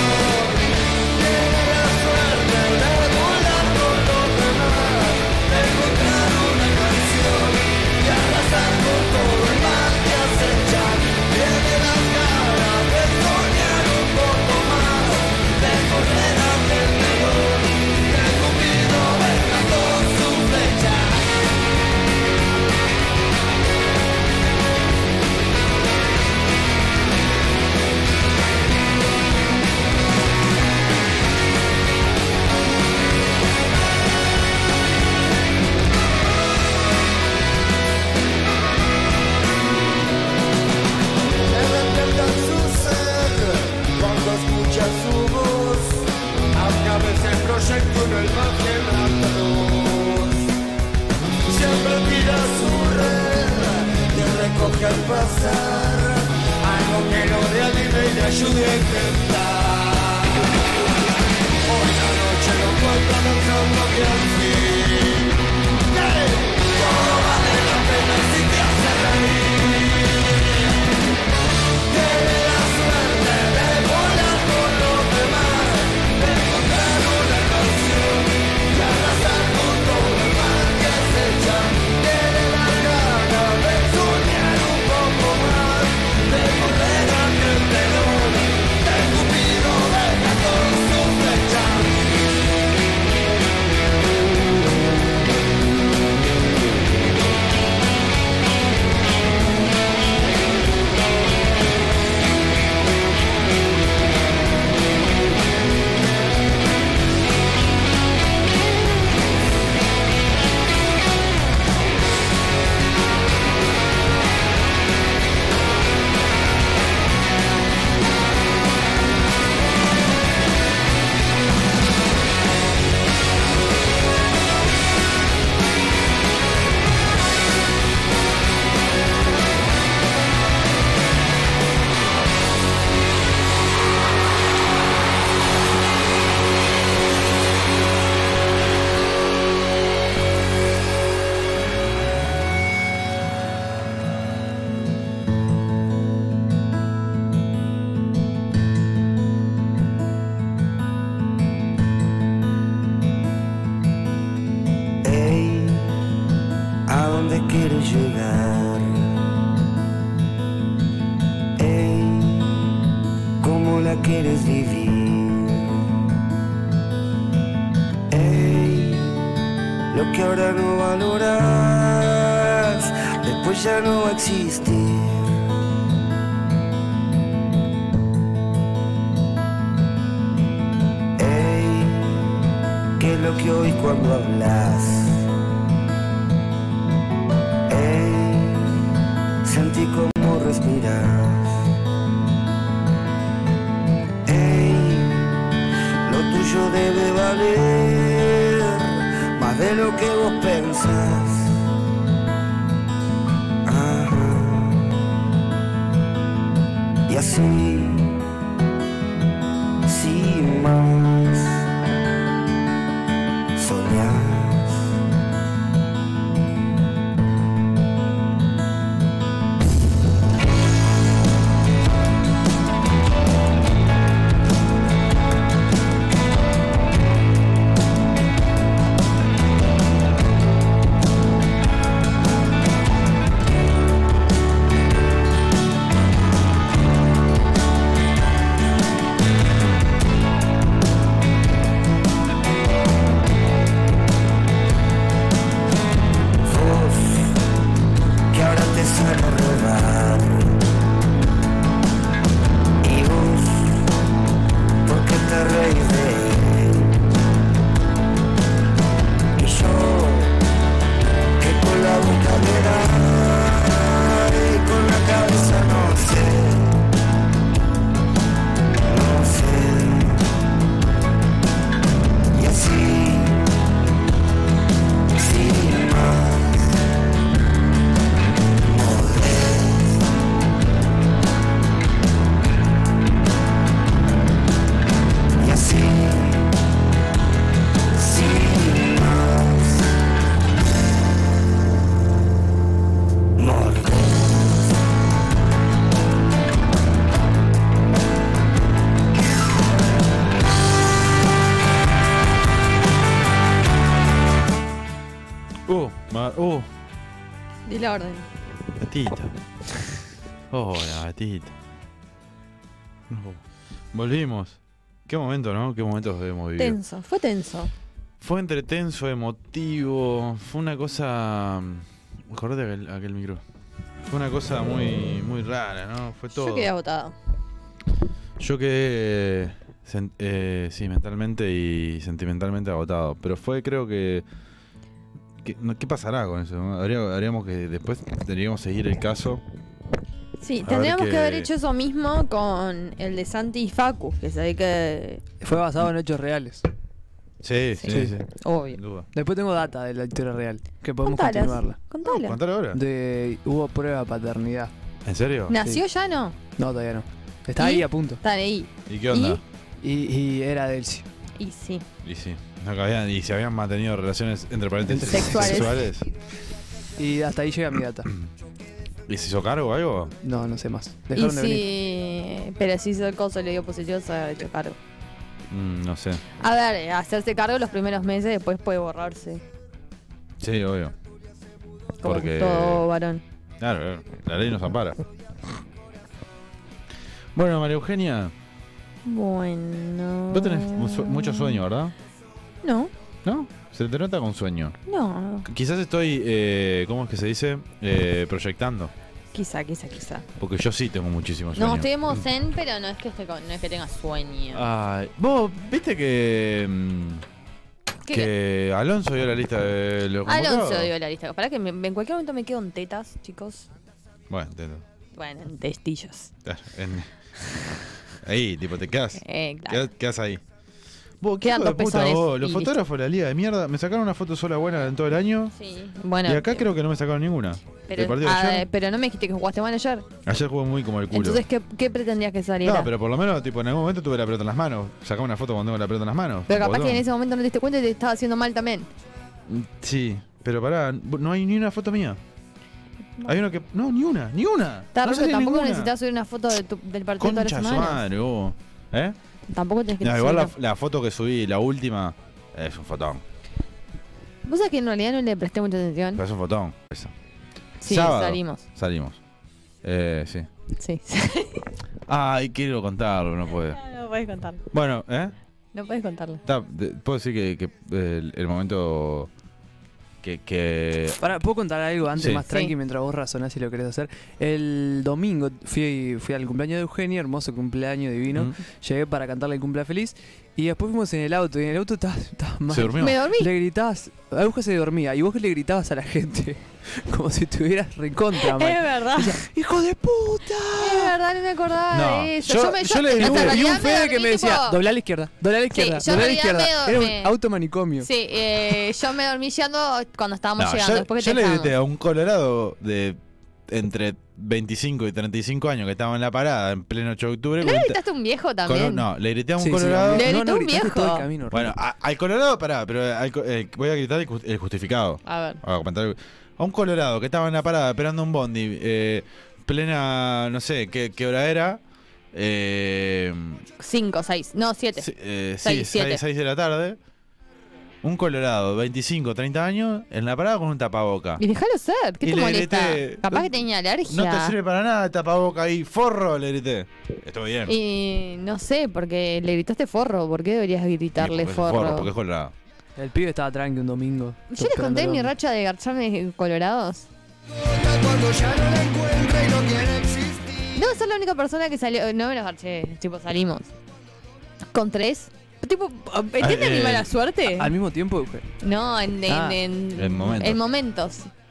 Tiene la suerte de volar con los demás, de encontrar una canción y arrasar con todo el mal que acechan. Tiene la cara de soñar un poco más, de correr ante el terror, que el cupido venga con su flecha. Se despierta en su ser cuando escucha su voz, aunque a veces proyecta una imagen atroz. Siempre tira su red y recoge al pasar algo que lo reanime y le ayude a intentar. Hoy la noche lo cuenta pensando que al fin ¡hey! todo vale la pena si te hace reír. Tiene la suerte de volar con los demás, de encontrar una canción y arrasar con todo el mal que se echa. Tiene la cara de soñar un poco más, de correr ante el telón, de cupido venga con su flecha. Ey, ¿a dónde quiero llegar? Ey, ¿cómo la quieres vivir? Ey, lo que ahora no valoras, después ya no va a existir. Ey, que lo que hoy cuando hablas. Ey, Eh, sentí como respiras. Ey, lo tuyo debe valer más de lo que vos pensás. Ajá. Y así, sin más soñás. Uh, Di la orden. gatito. Hola, gatito. No. Volvimos. Qué momento, ¿no? Qué momentos hemos vivido. Tenso, fue tenso. Fue entretenso, emotivo. Fue una cosa. mm, Acordate aquel, aquel micro. Fue una cosa muy, muy rara, ¿no? Fue todo. Yo quedé agotado. Yo quedé sen- eh, sí, mentalmente y sentimentalmente agotado. Pero fue, creo que. que- no, ¿Qué pasará con eso? no? Habría- habríamos que. Después tendríamos que seguir el caso. Sí, A tendríamos ver que qué- haber hecho eso mismo con el de Santi y Facu, que se ve que. Fue basado en hechos reales. Sí, sí, sí. Sí. Obvio. Sin duda. Después tengo data de la historia real, que podemos Contalas. continuarla. Contala. Contalo ahora. De, hubo prueba de paternidad. ¿En serio? ¿Nació ya no? No, todavía no. Está ¿Y? ahí a punto. Está ahí. ¿Y qué onda? Y, y era Delsi. Y sí. Y, sí. No, que habían- y si habían mantenido relaciones entre paréntesis Sexuales. sexuales. Y hasta ahí llega mi data. ¿Y se hizo cargo o algo? No, no sé más. Dejaron y de venir. si. Pero si hizo el coso y le dio positivo, se habrá hecho cargo. Mm, no sé. A ver, eh, hacerse cargo los primeros meses, después puede borrarse. Sí, obvio. Como Porque- todo varón. Claro, claro, la ley nos ampara. Bueno, María Eugenia, Bueno. vos tenés mu- su- mucho sueño, ¿verdad? No, ¿No? Se te nota con sueño. no. Qu- Quizás estoy, eh, ¿cómo es que se dice? Eh, proyectando. Quizá, quizá, quizá. Porque yo sí tengo muchísimo sueño. Mm. Ah, No, estoy zen, pero no es que, esté con- no es que tenga sueño. Ay, vos viste que. mm, ¿Qué- que Alonso dio la lista de los Alonso convocados? dio la lista. Para que me- en cualquier momento me quedo en tetas, chicos. Bueno, entiendo. Bueno, en testillos. Claro, en- Ahí, tipo, te quedas. Eh, claro. Quedás, quedás ahí. Vos, qué Quedan hijo de dos puta, pezones vos. y Los listo. fotógrafos, la liga de mierda. Me sacaron una foto sola buena en todo el año. Sí. Bueno, y acá eh, creo que no me sacaron ninguna. pero, Del partido de a ver, ayer. pero no me dijiste que jugaste mal ayer. Ayer jugué muy como el culo. Entonces, ¿qué, qué pretendías que saliera? no, pero por lo menos, tipo, en algún momento tuve la pelota en las manos. Sacaba una foto cuando tengo la pelota en las manos. Pero capaz Botón. que en ese momento no te diste cuenta y te estaba haciendo mal también. Sí, pero pará, no hay ni una foto mía. Hay uno que. No, ni una, ni una. Está, no pero salió tampoco ninguna. necesitas subir una foto de tu- del partido toda la Concha su semana. madre, vos. ¿Eh? Tampoco tenés que No, subir igual la, una- la foto que subí, la última, es un fotón. Vos sabés que en realidad no le presté mucha atención. Pero es un fotón. Esa. Sí, sábado. salimos. Salimos. Eh, sí. Sí. Ay, quiero contarlo, no puedo. no podés contarlo. Bueno, ¿eh? No podés contarlo. Ta, de- puedo decir que, que, eh, el, el momento que, que- Pará, ¿puedo contar algo antes Sí. más tranqui Sí. mientras vos razonás si lo querés hacer? El domingo fui, fui al cumpleaños de Eugenia, hermoso cumpleaños divino. Mm. Llegué para cantarle el cumplea feliz y después fuimos en el auto y en el auto estabas estabas mal. se durmió. Me dormí. Le gritabas, Euge se dormía y vos le gritabas a la gente como si estuvieras recontra mal. Es verdad. Eh, ¡Hijo de puta! Es verdad, no me acordaba No, Eh, de eso. yo- me, yo le Y No, un, dibujé, y hasta en un realidad me Fede que dormí, me decía, tipo- doblar a la izquierda, doblar a la izquierda, yo en doblar a la realidad izquierda. me Era un dormí. auto manicomio. Sí, eh, yo me dormí llegando cuando estábamos No, llegando. yo después que yo te le dejamos. grité a un colorado de entre 25 y 35 años que estaba en la parada en pleno 8 de octubre. ¿No con le un te- gritaste a un viejo con un- también? no, le grité a un Sí, sí, colorado. no, Le no, gritó no, un gritaste todo el viejo. camino, bueno, a- al colorado, pará, pero al co- eh, voy a gritar el, ju- el justificado. A ver. a comentar- a un colorado que estaba en la parada esperando un bondi, eh, plena, no sé, qué, qué hora era. Eh, Cinco, seis. No, siete. si- eh, sí, Seis, siete. seis- seis de la tarde. Un colorado, 25, 30 años, en la parada con un tapaboca. Y déjalo ser. ¿Qué Y te le molesta? grité, Capaz que "No- tenía alergia. No te sirve para nada el tapaboca ahí, forro, le grité. Estuvo bien. Y no sé, porque le gritaste forro. ¿Por qué deberías gritarle Sí, porque es forro? Porque es colorado. El pibe estaba tranqui un domingo. Yo les conté mi racha de garcharme colorados. Cuando ya no la encuentra y no quiere existir. No, sos la única persona que salió. No me los garché. Tipo, salimos. Con tres. Tipo, ¿entiendes eh, mi mala suerte? Al mismo tiempo, Euge. No, en, en, Ah, en, en momentos. en momentos.